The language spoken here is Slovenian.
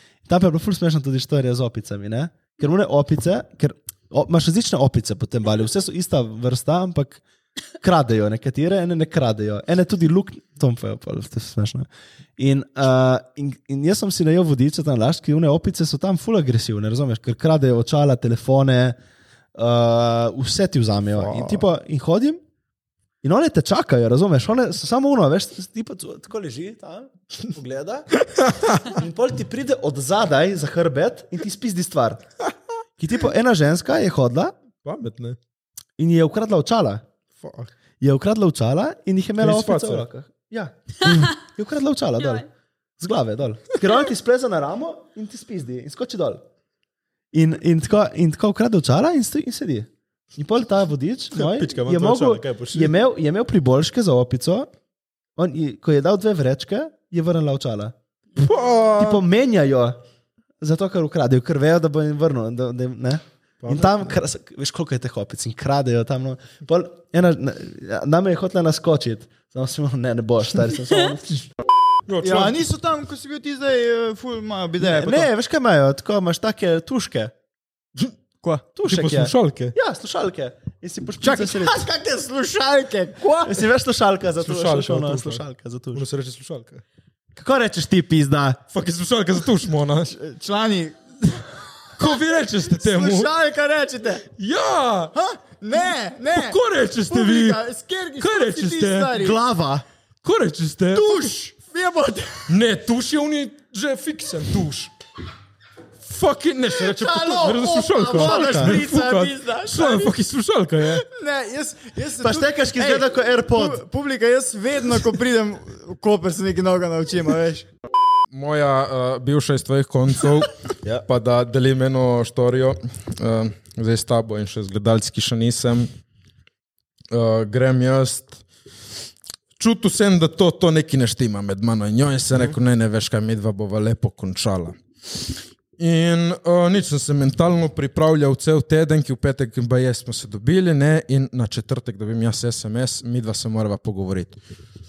Tam pa je bila ful smešna tudi štorija z opicami. Ne? Ker mune opice, ker o, imaš različne opice po tem valju, vse so ista vrsta, ampak kradejo, nekatere ene ne kradejo, ene tudi luk, tomfajo, pa to je smešno. In, uh, in, in jaz sem si najel vodiče tam laž, ki une opice so tam ful agresivne, razumeš, ker kradejo očala, telefone, uh, vse ti vzamejo. In, ti pa, in hodim. In one te čakajo, razumeš? One so samo uno, veš, ti pa tu- tako leži tam, pogleda. In pol ti pride od zadaj za hrbet in ti spizdi stvar. Ki ti pa ena ženska je hodila Pametne. in ji je ukradla očala. Fuck. Je ukradla očala in jih je imela Iz opice faca. v rokah. Ja, je ukradla očala dol, Joj. z glave dol. Ker ona ti spleza na ramo in ti spizdi in skoči dol. In, in, tako, in tako ukradla očala in, stoji in sedi. In pol ta vodič moj, Pička, ima je, to mogel, očala, kaj boš? je, imel, je imel priboljške za opico, on, je, ko je dal dve vrečke, je vrnila očala. Ti pomenjajo, zato ker ukradejo, ker vejo, da bo jim vrnil. Da, da, jim- ne? In tam, kra, veš, koliko je teh opic in kradejo tam. No. Pol, ena, na, nam je hotela naskočiti, samo si rekel, ne, ne boš, stari sem samo. Ja, niso tam, ko si bil ti zdaj, eh, ful, imajo bideje. pa to. Ne, veš kaj imajo, tako imaš take tuške. Kva? Tušek je. Poslušalke. Ja, slušalke. In si pošpicaš sredi. Kakšne slušalke, kva? Si veš slušalka za tuš? Slušalka, Slušalka, no, tuš, ja. slušalka za tuš. Ono se reče slušalka. Kako rečeš ti, pizda? Fak je slušalka, zato šmo na. Eh, Člani, Ko vi rečete temu? slušalka rečete. Ja! Ha? Ne, ne. Ko rečete vi? Publika, s kjer- Kaj s kjer si ti rečete? stari? Glava. Ko rečete? Tuš, jebote. Ne, tuš je oni že fiksen, tuš. Fucking ne, še reče, Halo, ne opa, razslušalka. voda šprica, Fukat. pizda, Šlo je fucking slušalka, je. Ne, jaz, jaz se Pa tudi- štekaš, ki Ej, zgleda kot AirPod. pu- Publika, jaz vedno, ko pridem v Koper, se nekaj novega naučim, a veš. moja uh, bivša iz tvojih koncev, ja. pa da delim eno štorijo, uh, zdaj s tabo in še z gledalci, ki še nisem. Uh, grem jaz, čutil sem, da to, to nekaj ne štima med mano in njo, in sem rekel, ne, ne veš, kaj midva bova lepo končala. In uh, nič sem se mentalno pripravljal cel teden, ki v petek in baje smo se dobili, ne, in na četrtek dobim jaz SMS, midva se morava pogovoriti